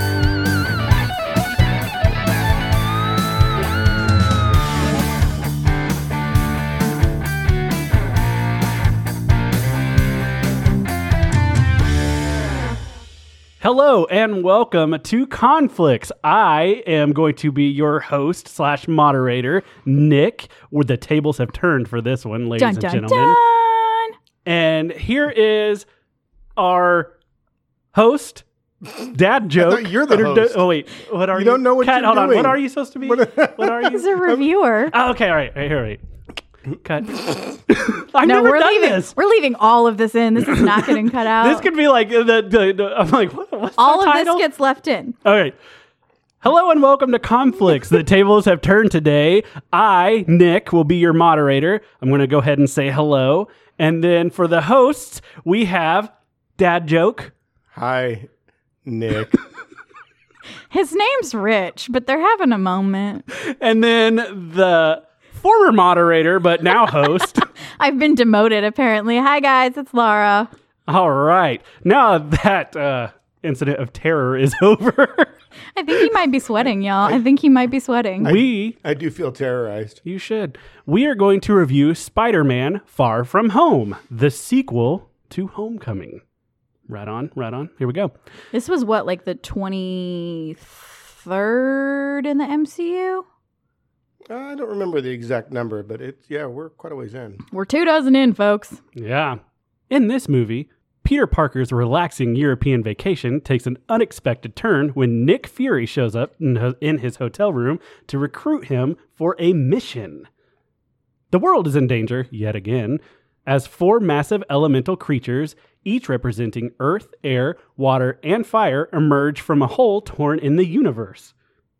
Hello and welcome to Conflicts. I am going to be your host slash moderator, Nick. Where the tables have turned for this one, ladies Dun and dun gentlemen. dun! And here is our host, Dad Joke. thought you're the Introdu- host. Oh wait, what are you? You don't know what Kat, you're hold on. What doing. are you supposed to be? what are He's you? a reviewer. Oh, okay, all right, all right, all right. Cut. I've no, never we're done leaving. this. We're leaving all of this in. This is not getting cut out. This could be like the, the, the I'm like what, what's the all of title? this gets left in. All right. Hello and welcome to Conflicts. The tables have turned today. I, Nick, will be your moderator. I'm going to go ahead and say hello. And then for the hosts, we have Dad Joke. Hi, Nick. His name's Rich, but they're having a moment. And then the former moderator, but now host. I've been demoted apparently. Hi guys, it's Laura. All right. Now that uh, incident of terror is over, I think he might be sweating, y'all. I think he might be sweating. we, I do feel terrorized. you should, we are going to review Spider Man Far From Home, the sequel to Homecoming. Right on, right on. Here we go. this was what like the 23rd in the MCU. I don't remember the exact number, but it's yeah, we're quite a ways in. We're two dozen in, folks. Yeah. In this movie, Peter Parker's relaxing European vacation takes an unexpected turn when Nick Fury shows up in ho- in his hotel room to recruit him for a mission. The world is in danger yet again as four massive elemental creatures, each representing earth, air, water, and fire, emerge from a hole torn in the universe.